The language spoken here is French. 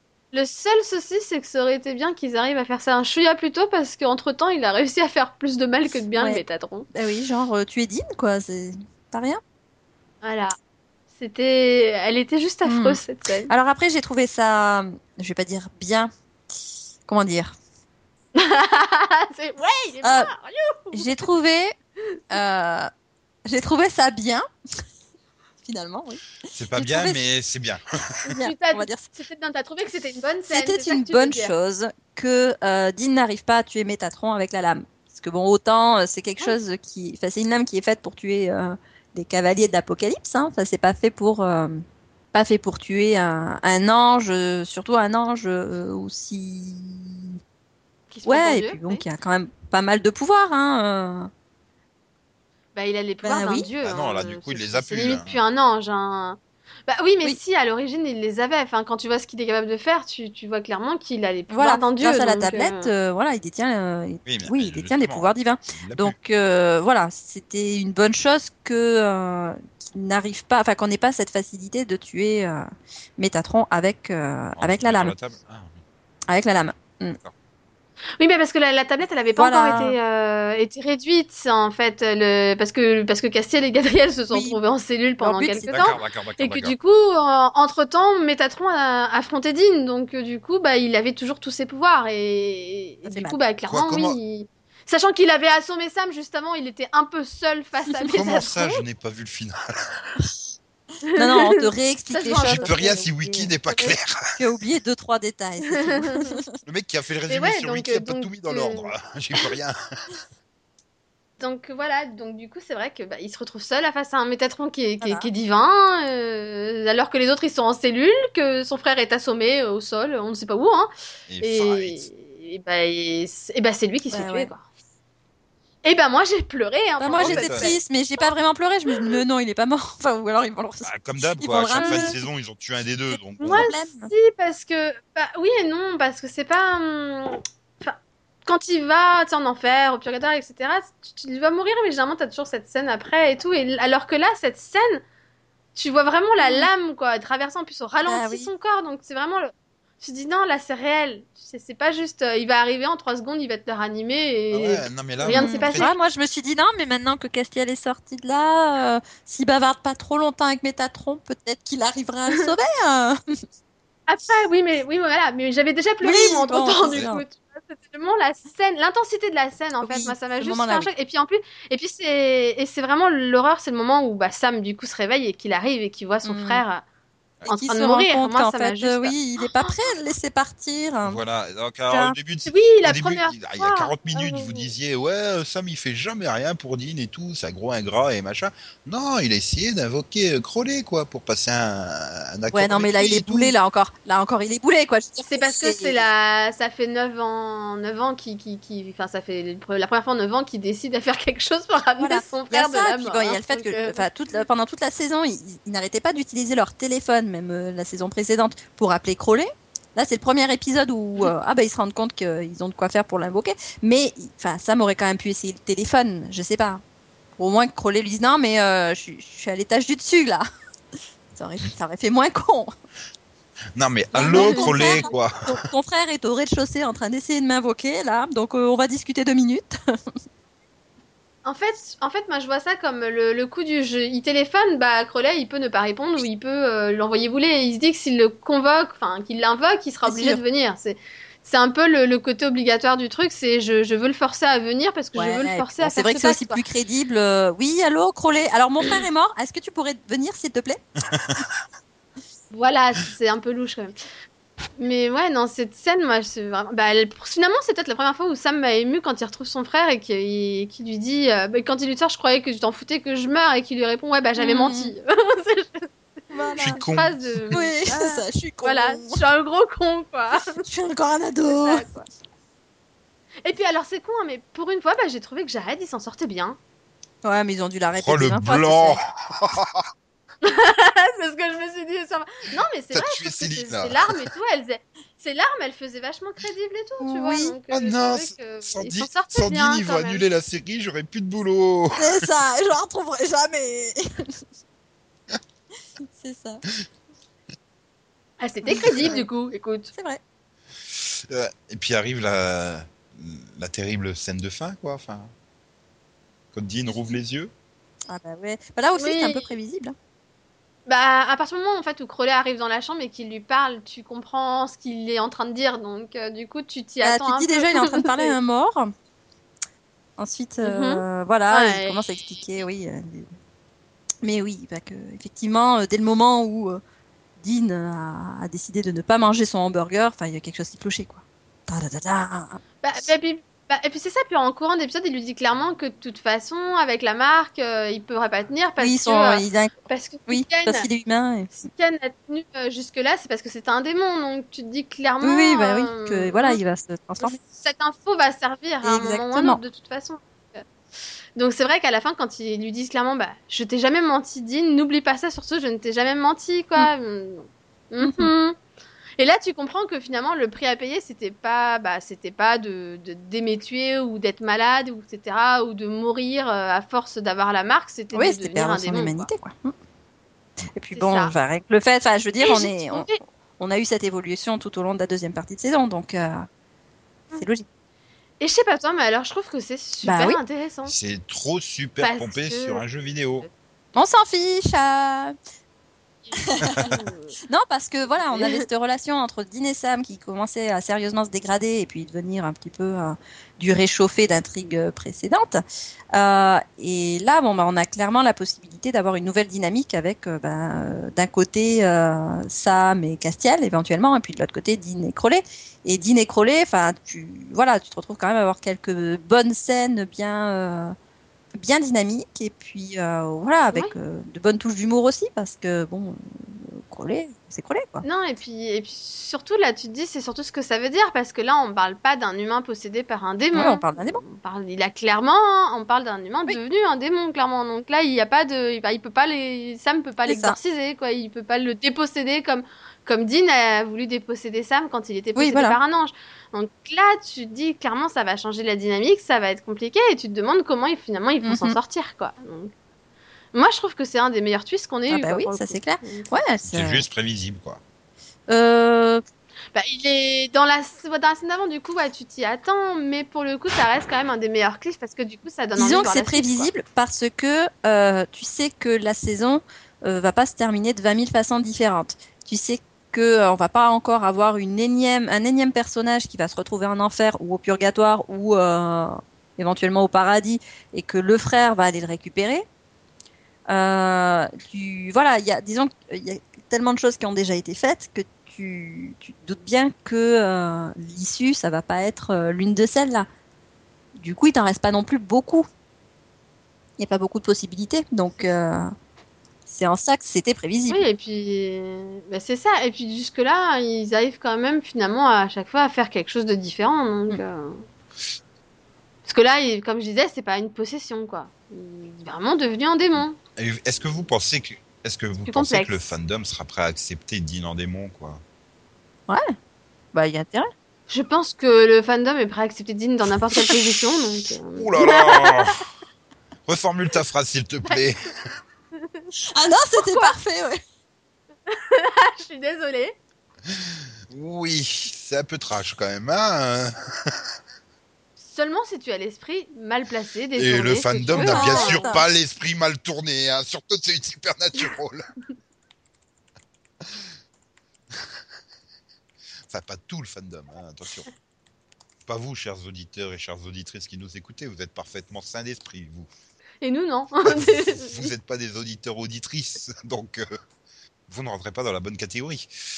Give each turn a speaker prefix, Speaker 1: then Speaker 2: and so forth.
Speaker 1: Le seul souci, c'est que ça aurait été bien qu'ils arrivent à faire ça un chouïa plus tôt parce qu'entre temps, il a réussi à faire plus de mal que de bien,
Speaker 2: Ouais.
Speaker 1: le métatron.
Speaker 2: Bah oui, genre euh, tu es digne quoi, c'est pas rien.
Speaker 1: Voilà. C'était. Elle était juste
Speaker 2: Hmm.
Speaker 1: affreuse, cette scène.
Speaker 2: Alors après, j'ai trouvé ça, je vais pas dire bien, comment dire,
Speaker 1: C'est- ouais, il est
Speaker 2: Ah.
Speaker 1: mort, allez.
Speaker 2: j'ai trouvé, euh, j'ai trouvé ça bien. Finalement, oui.
Speaker 3: C'est pas
Speaker 2: j'ai
Speaker 3: bien,
Speaker 2: trouvé-
Speaker 3: mais c'est bien.
Speaker 2: Bien,
Speaker 1: Putain,
Speaker 2: on va dire ça.
Speaker 1: C'était bien, t'as trouvé que c'était une bonne scène.
Speaker 2: C'était
Speaker 1: c'est ça
Speaker 2: une
Speaker 1: que tu veux
Speaker 2: bonne
Speaker 1: dire.
Speaker 2: chose que euh, Dean n'arrive pas à tuer Métatron avec la lame. Parce que bon, autant euh, c'est
Speaker 1: Ah.
Speaker 2: quelque chose qui, enfin, c'est une lame qui est faite pour tuer euh, des cavaliers de l'Apocalypse. Hein. Enfin, c'est pas fait pour, euh, pas fait pour tuer un, un ange, euh, surtout un ange euh, aussi.
Speaker 1: Qui se prend pour
Speaker 2: Ouais,
Speaker 1: Dieu,
Speaker 2: et puis bon,
Speaker 1: ouais.
Speaker 2: qui a quand même pas mal de pouvoir. Hein, euh.
Speaker 1: Bah, il a les pouvoirs
Speaker 2: Bah
Speaker 1: d'un
Speaker 2: oui.
Speaker 1: dieu.
Speaker 3: Ah non,
Speaker 1: hein,
Speaker 3: là,
Speaker 1: euh,
Speaker 3: du coup, il
Speaker 1: c'est-
Speaker 3: les a
Speaker 1: c'est
Speaker 3: plus,
Speaker 1: limite
Speaker 3: là.
Speaker 1: plus un ange. hein. Bah oui, mais
Speaker 2: Oui.
Speaker 1: si, à l'origine, il les avait. Enfin, quand tu vois ce qu'il est capable de faire, tu, tu vois clairement qu'il a les pouvoirs
Speaker 2: Voilà,
Speaker 1: d'un dieu.
Speaker 2: grâce à la
Speaker 1: donc, euh,
Speaker 2: tablette, euh, voilà, il détient, euh, il-
Speaker 3: Oui, mais-
Speaker 2: oui, il détient les
Speaker 3: justement,
Speaker 2: pouvoirs divins.
Speaker 3: il l'a
Speaker 2: Donc euh, voilà, c'était une bonne chose que euh, qu'il n'arrive pas, enfin qu'on n'ait pas cette facilité de tuer euh, Métatron avec euh,
Speaker 3: plus.
Speaker 2: avec la
Speaker 3: Sur
Speaker 2: lame,
Speaker 3: table. Ah, oui.
Speaker 2: avec la lame.
Speaker 1: Oui, mais parce que la, la tablette, elle avait pas
Speaker 2: Voilà.
Speaker 1: encore été, euh, été réduite, en fait, le... parce, que, parce que Castiel et Gadriel se sont
Speaker 2: Oui.
Speaker 1: trouvés en cellule pendant
Speaker 2: but,
Speaker 1: quelques
Speaker 2: c'est-
Speaker 1: temps.
Speaker 3: D'accord, d'accord, d'accord.
Speaker 1: Et que
Speaker 3: d'accord.
Speaker 1: du coup, euh, entre-temps, Métatron a affronté Dean, donc euh, du coup, bah, il avait toujours tous ses pouvoirs. Et,
Speaker 2: Ça
Speaker 1: et
Speaker 2: fait
Speaker 1: du
Speaker 2: mal.
Speaker 1: coup, bah, clairement,
Speaker 3: Quoi, comment-
Speaker 1: oui. il- Sachant qu'il avait assommé Sam juste avant, il était un peu seul face à Métatron.
Speaker 3: Comment ça, je n'ai pas vu le final
Speaker 2: Non non, on te réexplique
Speaker 1: Ça se
Speaker 2: les
Speaker 1: voit,
Speaker 2: choses.
Speaker 1: ça
Speaker 3: J'y peux rien si Wiki n'est pas
Speaker 2: Tu as-
Speaker 3: clair.
Speaker 2: Tu as oublié deux trois détails. c'est tout.
Speaker 3: Le mec qui a fait le
Speaker 1: Mais
Speaker 3: résumé
Speaker 1: ouais,
Speaker 3: sur
Speaker 1: donc,
Speaker 3: Wiki a
Speaker 1: euh,
Speaker 3: pas tout
Speaker 1: donc,
Speaker 3: mis dans
Speaker 1: euh,
Speaker 3: l'ordre. J'y peux rien.
Speaker 1: Donc voilà, donc du coup c'est vrai que bah, il se retrouve seul à face à un métatron qui est, qui est-
Speaker 2: Voilà.
Speaker 1: qui est divin, euh, alors que les autres ils sont en cellule, que son frère est assommé euh, au sol, on ne sait pas où, hein.
Speaker 3: Et
Speaker 1: Et,
Speaker 3: fight.
Speaker 1: et bah, et c'est et bah, c'est lui qui se fait
Speaker 2: Ouais,
Speaker 1: tuer
Speaker 2: ouais.
Speaker 1: quoi. Et bah moi j'ai pleuré. Hein,
Speaker 2: Bah,
Speaker 1: pendant
Speaker 2: moi
Speaker 3: contre,
Speaker 2: j'étais
Speaker 3: ça-
Speaker 1: cette-
Speaker 2: triste, mais j'ai pas vraiment pleuré. Je me dis mais non, il est pas mort. Enfin ou alors ils vont le
Speaker 3: Bah, comme d'hab,
Speaker 2: Ils
Speaker 3: quoi. À
Speaker 2: vont
Speaker 3: chaque fin
Speaker 1: vraiment-
Speaker 3: de saison, ils ont tué un des deux. Donc, bon,
Speaker 1: Moi,
Speaker 2: problème.
Speaker 1: Si, parce que. Bah, oui et non, parce que c'est pas. hum, Enfin, quand il va tu sais, en enfer, au purgatoire, etc., tu, tu vas mourir, mais généralement, t'as toujours cette scène après et tout. Et, l- alors que là, cette scène, tu vois vraiment la lame, quoi, traversant en plus au ralenti
Speaker 2: Mm. Ah oui.
Speaker 1: son corps. Donc, c'est vraiment le. Tu te dis, non, là, c'est réel. Tu sais, c'est pas juste. euh, il va arriver en 3 secondes, il va te le ranimer. Et...
Speaker 3: Ah ouais, non, mais là,
Speaker 1: rien
Speaker 3: on
Speaker 1: ne s'est
Speaker 3: fait-
Speaker 1: passé.
Speaker 2: Ouais, moi, je me suis dit non, mais maintenant que Castiel est sorti de là, euh, s'il bavarde pas trop longtemps avec Métatron, peut-être qu'il arrivera à le sauver. hein.
Speaker 1: Après, oui, mais, oui, mais voilà, mais j'avais déjà pleuré,
Speaker 2: Oui,
Speaker 1: moi, entre temps,
Speaker 2: bon,
Speaker 1: du
Speaker 2: c'est
Speaker 1: coup. tu vois, C'était vraiment la scène, l'intensité de la scène, en fait.
Speaker 2: Oui,
Speaker 1: Moi, ça m'a
Speaker 2: ce
Speaker 1: juste fait
Speaker 2: moment-là,
Speaker 1: un
Speaker 2: oui.
Speaker 1: choc. Et puis, en plus, et puis c'est, et c'est vraiment l'horreur, c'est le moment où bah, Sam, du coup, se réveille et qu'il arrive et qu'il voit son
Speaker 2: Mm.
Speaker 1: frère. euh,
Speaker 2: Et
Speaker 1: En
Speaker 2: qu'il
Speaker 1: train de
Speaker 2: se rend
Speaker 1: mourir,
Speaker 2: compte
Speaker 1: moi,
Speaker 2: qu'en
Speaker 1: ça m'a
Speaker 2: fait,
Speaker 1: juste-
Speaker 2: euh, oui, il est pas prêt à le laisser partir. hein.
Speaker 3: Voilà. Donc, alors, au début, de-
Speaker 1: Oui, la
Speaker 3: au début,
Speaker 1: première.
Speaker 3: il, il y a
Speaker 1: fois.
Speaker 3: 40 minutes,
Speaker 1: Ah,
Speaker 3: vous
Speaker 1: oui.
Speaker 3: disiez, ouais, euh, Sam, il fait jamais rien pour Dean et tout, c'est un gros ingrat et machin. Non, il a essayé d'invoquer euh, Crowley, quoi, pour passer un, un accord.
Speaker 2: Ouais, non, mais
Speaker 3: avec
Speaker 2: là,
Speaker 3: lui
Speaker 2: il
Speaker 3: et
Speaker 2: est
Speaker 3: tout.
Speaker 2: boulé, là encore. Là encore, il est boulé, quoi. Je veux dire,
Speaker 1: C'est parce que c'est la... ça fait 9 ans, 9 ans qui, qui, qui... Enfin, ça fait le pre- la première fois en 9 ans qu'il décide à faire quelque chose pour ramener
Speaker 2: Voilà.
Speaker 1: son
Speaker 2: Il y a
Speaker 1: frère de
Speaker 2: ça,
Speaker 1: la
Speaker 2: puis
Speaker 1: mort.
Speaker 2: bon, il y a
Speaker 1: hein.
Speaker 2: le fait
Speaker 1: Donc,
Speaker 2: que
Speaker 1: euh,
Speaker 2: enfin, toute la- pendant toute la saison, ils, ils n'arrêtaient pas d'utiliser leur téléphone, même euh, la saison précédente, pour appeler Crowley. Là, c'est le premier épisode où euh, ah, bah, ils se rendent compte qu'ils ont de quoi faire pour l'invoquer. Mais enfin, Sam aurait quand même pu essayer le téléphone, je sais pas. Au moins que Crowley lui dise non, mais euh, je, suis- je suis à l'étage du dessus, là. Ça aurait, ça aurait fait moins con.
Speaker 3: Non, mais
Speaker 2: Non,
Speaker 3: allô,
Speaker 2: non, mais
Speaker 3: Crowley,
Speaker 2: frère.
Speaker 3: quoi.
Speaker 2: Ton, ton frère est au rez-de-chaussée en train d'essayer de m'invoquer, là. Donc, euh, on va discuter deux minutes.
Speaker 1: En fait, en fait, moi je vois ça comme le, le coup du jeu. Il téléphone, bah Crowley, il peut ne pas répondre ou il peut euh, l'envoyer bouler. Il se dit que s'il le convoque, enfin qu'il l'invoque, il sera
Speaker 2: C'est
Speaker 1: obligé
Speaker 2: sûr.
Speaker 1: de venir. C'est c'est un peu le, le côté obligatoire du truc, c'est je, je veux le forcer à venir parce que je veux le forcer à
Speaker 2: C'est
Speaker 1: faire
Speaker 2: vrai que
Speaker 1: ce
Speaker 2: c'est
Speaker 1: pacte,
Speaker 2: aussi
Speaker 1: quoi.
Speaker 2: plus crédible. euh, Oui, allô, Crowley. Alors, mon frère est mort. Est-ce que tu pourrais venir, s'il te plaît
Speaker 1: Voilà, c'est un peu louche quand même. Mais ouais, non, cette scène, moi, c'est vraiment... bah, elle- finalement, c'est peut-être la première fois où Sam m'a ému quand il retrouve son frère et qu'il qu'il lui dit, euh, bah, quand il lui sort, je croyais que tu t'en foutais que je meure et qu'il lui répond, ouais, bah j'avais
Speaker 2: Mhm.
Speaker 1: menti.
Speaker 3: Je suis con.
Speaker 1: Phrase de...
Speaker 2: Oui,
Speaker 1: Ah,
Speaker 2: c'est ça, je suis con.
Speaker 1: Voilà, je suis un gros con, quoi.
Speaker 2: Je suis encore un ado.
Speaker 1: Ça, quoi. Et puis alors c'est con, hein, mais pour une fois, bah, j'ai trouvé que Jared il s'en sortait bien.
Speaker 2: Ouais, mais ils ont dû l'arrêter.
Speaker 3: Oh le
Speaker 2: 20 fois,
Speaker 3: blanc
Speaker 2: tu sais.
Speaker 1: c'est ce que je me suis dit. ça va. Non mais c'est
Speaker 3: T'as
Speaker 1: vrai, je
Speaker 3: tué
Speaker 1: trouve que
Speaker 3: Céline,
Speaker 1: ces-
Speaker 3: là.
Speaker 1: ces larmes et tout, elles, a- ces larmes, elles faisaient vachement crédible et tout, tu vois.
Speaker 2: Oui.
Speaker 1: Donc,
Speaker 3: Ah
Speaker 1: j'ai
Speaker 3: non,
Speaker 1: trouvé que
Speaker 3: Sandine,
Speaker 1: ils s'en sortaient
Speaker 3: Sandine,
Speaker 1: bien,
Speaker 3: ils
Speaker 1: quand
Speaker 3: vont
Speaker 1: même.
Speaker 3: annuler la série, j'aurai plus de boulot.
Speaker 2: C'est ça, je la retrouverai jamais. c'est ça,
Speaker 1: Ah c'était crédible du coup. Écoute,
Speaker 2: c'est vrai.
Speaker 3: Euh, Et puis arrive la, la terrible scène de fin, quoi. Enfin, quand Dean rouvre les yeux.
Speaker 2: Ah bah ouais. Bah là aussi,
Speaker 1: Oui.
Speaker 2: c'est un peu prévisible. hein.
Speaker 1: bah à partir du moment en fait où Crowley arrive dans la chambre et qu'il lui parle, tu comprends ce qu'il est en train de dire. Donc euh, du coup, tu t'y
Speaker 2: Ah,
Speaker 1: attends.
Speaker 2: tu te dis
Speaker 1: un peu.
Speaker 2: déjà, il est en train de parler à un mort. Ensuite, euh, voilà,
Speaker 1: Mhm. Ah Ouais.
Speaker 2: il commence à expliquer, oui. euh, les- Mais oui, bah que, effectivement, euh, dès le moment où euh, Dean a, a décidé de ne pas manger son hamburger, enfin, il y a quelque chose qui clochait, quoi. Ta -da -da -da.
Speaker 1: Bah, bah, puis- bah, et puis c'est ça, puis en courant d'épisode, il lui dit clairement que de toute façon, avec la marque, euh, il pourra pas tenir parce
Speaker 2: Oui, ils
Speaker 1: que,
Speaker 2: sont-
Speaker 1: euh,
Speaker 2: ils inc-
Speaker 1: parce que
Speaker 2: oui,
Speaker 1: Ken,
Speaker 2: parce qu'il est humain. et-
Speaker 1: si Ken a tenu euh, jusque-là, c'est parce que c'était un démon, donc tu te dis
Speaker 2: Oui,
Speaker 1: clairement.
Speaker 2: oui, bah oui,
Speaker 1: euh,
Speaker 2: que voilà, il va se transformer.
Speaker 1: Cette info va servir à un moment ou à un
Speaker 2: Exactement.
Speaker 1: autre, de toute façon. Donc c'est vrai qu'à la fin, quand ils lui disent clairement, bah, je t'ai jamais menti, Dean, n'oublie pas ça, surtout, je ne t'ai jamais menti, quoi.
Speaker 2: Mm.
Speaker 1: Mhm. Et là, tu comprends que finalement, le prix à payer, c'était pas, bah, c'était pas de, de d'aimer tuer ou d'être malade, ou etc., ou de mourir euh, à force d'avoir la marque, c'était
Speaker 2: Oui,
Speaker 1: de
Speaker 2: c'était
Speaker 1: devenir un
Speaker 2: perdre son
Speaker 1: démon. quoi.
Speaker 2: humanité, quoi. Mm. Et puis
Speaker 1: C'est
Speaker 2: bon,
Speaker 1: ça.
Speaker 2: enfin, rien que le fait, enfin, je veux dire,
Speaker 1: Et
Speaker 2: on,
Speaker 1: j'ai
Speaker 2: est, on,
Speaker 1: trouvé-
Speaker 2: on a eu cette évolution tout au long de la deuxième partie de saison, donc euh, c'est logique.
Speaker 1: Et je sais pas toi, mais alors je trouve que c'est super
Speaker 2: Bah oui.
Speaker 1: intéressant.
Speaker 3: C'est trop super
Speaker 1: Parce
Speaker 3: pompé
Speaker 1: que-
Speaker 3: sur un jeu vidéo.
Speaker 2: On s'en fiche euh. Non, parce que voilà, on avait cette relation entre Dean et Sam qui commençait à sérieusement se dégrader et puis devenir un petit peu euh, du réchauffé d'intrigues précédentes. Euh, et là, bon, bah, on a clairement la possibilité d'avoir une nouvelle dynamique avec euh, ben, euh, d'un côté euh, Sam et Castiel éventuellement, et puis de l'autre côté Dean et Crowley. Et Dean et Crowley, enfin, tu voilà, tu te retrouves quand même à avoir quelques bonnes scènes bien. euh, bien dynamiques et puis euh, voilà avec
Speaker 1: Ouais.
Speaker 2: euh, de bonnes touches d'humour aussi parce que bon Crowley, c'est Crowley quoi.
Speaker 1: Non, et puis, et puis surtout là, tu te dis, c'est surtout ce que ça veut dire, parce que là, on parle pas d'un humain possédé par un démon.
Speaker 2: Ouais, on parle d'un démon.
Speaker 1: On parle- il a clairement, hein, on parle d'un humain
Speaker 2: Oui.
Speaker 1: devenu un démon, clairement. Donc là, il y a pas de, il, bah, il peut pas les, Sam peut pas
Speaker 2: C'est ça.
Speaker 1: l'exorciser, quoi. Il peut pas le déposséder comme, comme Dean a voulu déposséder Sam quand il était possédé
Speaker 2: voilà.
Speaker 1: par un ange. Donc là, tu te dis clairement, ça va changer la dynamique, ça va être compliqué, et tu te demandes comment ils, finalement ils vont s'en
Speaker 2: Mhm.
Speaker 1: sortir, quoi. Donc, moi, je trouve que c'est un des meilleurs twists qu'on ait
Speaker 2: Ah
Speaker 1: eu.
Speaker 2: bah
Speaker 1: quoi,
Speaker 2: oui,
Speaker 1: pour le
Speaker 2: ça,
Speaker 1: coup. Mm.
Speaker 2: c'est clair.
Speaker 1: Donc,
Speaker 2: Ouais,
Speaker 3: C'est juste prévisible, quoi.
Speaker 2: Euh,
Speaker 1: Bah, il est dans la, dans la scène d'avant, du coup, ouais, tu t'y attends, mais pour le coup, ça reste quand même un des meilleurs clips parce que du coup, ça donne envie de
Speaker 2: disons que
Speaker 1: voir
Speaker 2: c'est
Speaker 1: la suite,
Speaker 2: prévisible parce que euh, tu sais que la saison euh, va pas se terminer de 20 000 façons différentes. Tu sais que euh, on va pas encore avoir une énième, un énième personnage qui va se retrouver en enfer ou au purgatoire ou euh, éventuellement au paradis et que le frère va aller le récupérer. Euh, tu, voilà, il y a, disons qu'il y a tellement de choses qui ont déjà été faites que tu, tu te doutes bien que euh, l'issue, ça va pas être euh, l'une de celles-là. Du coup, il t'en reste pas non plus beaucoup. Il n'y a pas beaucoup de possibilités. Donc, euh, c'est en ça que c'était prévisible.
Speaker 1: quoi. Oui, et puis, euh, bah, c'est ça. Et puis, jusque-là, ils arrivent quand même finalement à chaque fois à faire quelque chose de différent. Donc,
Speaker 2: Mm.
Speaker 1: euh, Parce que là, il- comme je disais, c'est pas une possession, quoi. Il est vraiment devenu un démon.
Speaker 3: Et Est-ce que vous pensez que, est-ce que vous
Speaker 1: Plus
Speaker 3: pensez
Speaker 1: complexe.
Speaker 3: que le fandom sera prêt à accepter Dean en démon, quoi
Speaker 2: Bah, il y a intérêt.
Speaker 1: Je pense que le fandom est prêt à accepter Dean dans n'importe quelle position. Donc, euh,
Speaker 3: Ouh là là Reformule ta phrase, s'il te plaît.
Speaker 2: Ah non, c'était parfait, ouais.
Speaker 1: je suis désolée.
Speaker 3: Oui, c'est un peu trash quand même. Hein
Speaker 1: Seulement si tu as l'esprit mal placé des
Speaker 3: Et
Speaker 1: journées,
Speaker 3: le
Speaker 1: ce
Speaker 3: fandom
Speaker 1: que-
Speaker 3: n'a
Speaker 2: veux,
Speaker 3: bien
Speaker 2: hein,
Speaker 3: sûr
Speaker 2: ça.
Speaker 3: pas l'esprit mal tourné, hein. surtout c'est une supernatural. ça pas tout le fandom, hein, attention. Pas vous, chers auditeurs et chères auditrices qui nous écoutez, vous êtes parfaitement sains d'esprit, vous.
Speaker 1: Et nous, non.
Speaker 3: Bah,
Speaker 1: Bah
Speaker 3: vous n'êtes pas des auditeurs auditrices, donc euh, vous ne rentrez pas dans la bonne catégorie.